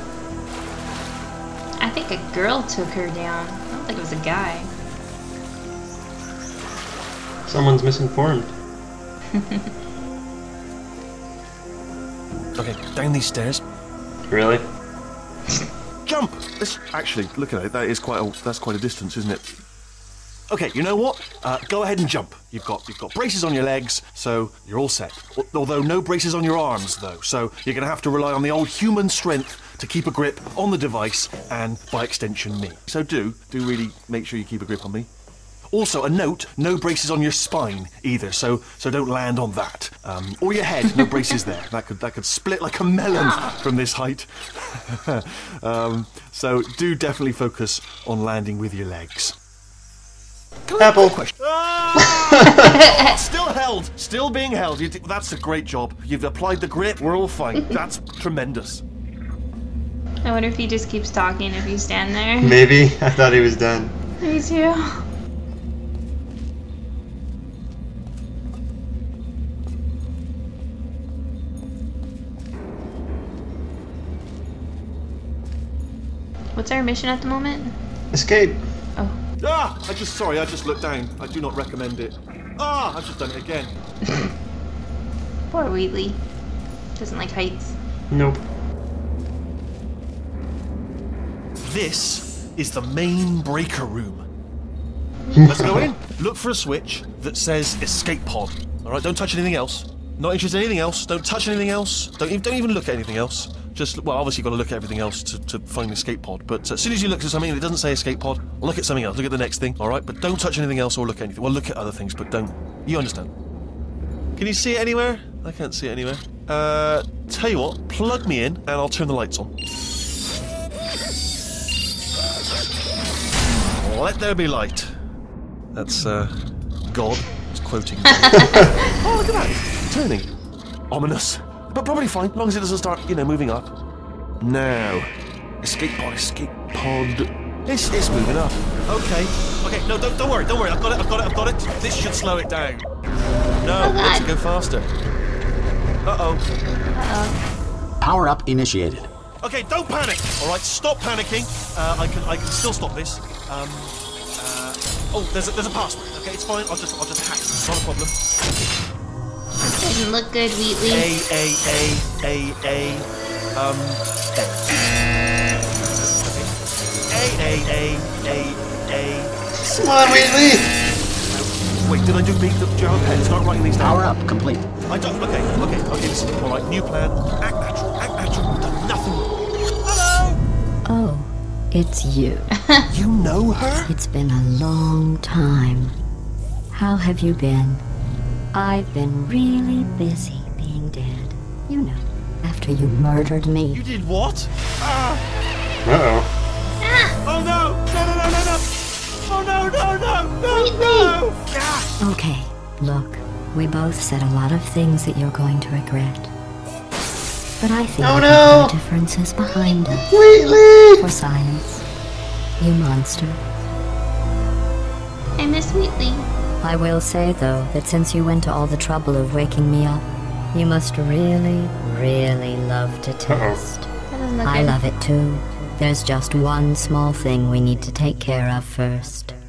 I think a girl took her down. I don't think it was a guy. Someone's misinformed. Okay, down these stairs. Really? Jump! This actually, look at it. That is quite a that's quite a distance, isn't it? Okay, you know what? Uh, go ahead and jump. You've got you've got braces on your legs, so you're all set. Although no braces on your arms, though. So you're going to have to rely on the old human strength to keep a grip on the device, and by extension, me. So do do really make sure you keep a grip on me. Also, a note: no braces on your spine either. So so don't land on that. Um, or your head. No braces there. That could that could split like a melon from this height. um, so do definitely focus on landing with your legs. Apple. Ah! still held, still being held. You d- that's a great job. You've applied the grip. We're all fine. That's tremendous. I wonder if he just keeps talking if you stand there. Maybe. I thought he was done. Me too. What's our mission at the moment? Escape. Oh, Ah! I just sorry. I just looked down. I do not recommend it. Ah! I've just done it again. poor Wheatley. Doesn't like heights. Nope. This is the main breaker room. Let's go in. Look for a switch that says escape pod. All right. Don't touch anything else. Not interested in anything else. Don't touch anything else. Don't even, don't even look at anything else. Just well, obviously you've got to look at everything else to, to find the escape pod. But as soon as you look at something and it doesn't say escape pod, look at something else. Look at the next thing. All right. But don't touch anything else or look at anything. Well, look at other things, but don't. You understand? Can you see it anywhere? I can't see it anywhere. Uh, tell you what, plug me in and I'll turn the lights on. Let there be light. That's, uh, God. It's quoting. God. oh, look at that. It's turning. Ominous. But probably fine, as long as it doesn't start, you know, moving up. Now. Escape pod, escape pod. It's, it's moving up. Okay. Okay, no, don't, don't worry, don't worry. I've got it, I've got it, I've got it. This should slow it down. No, Oh, it makes go faster. Uh-oh. Uh-oh. Power up initiated. Okay, don't panic. All right, stop panicking. Uh, I can, I can still stop this. Um, uh, oh, there's a, there's a password. Okay, it's fine. I'll just, I'll just hack. It's not a problem. Doesn't look good, Wheatley. A A A A A. Um. A A A A A. Come on, Wheatley. Wait, did I do beat the do you have a pen? Start writing these down. Power up complete. I don't. Okay, okay, okay. Listen. All right, new plan. Act natural. Act natural. I've done nothing. Hello. Oh, it's you. You know her? It's been a long time. How have you been? I've been really busy being dead. You know, after you murdered me. You did what? Ah. Uh-oh. Oh no! No no no no no! Oh no no no no no! Ah. Okay, look, we both said a lot of things that you're going to regret. But I think Oh, no. put the differences behind us. Wheatley! For science. You monster. I miss Wheatley. I will say, though, that since you went to all the trouble of waking me up, you must really, really love to test. That doesn't I good. love it too. There's just one small thing we need to take care of first.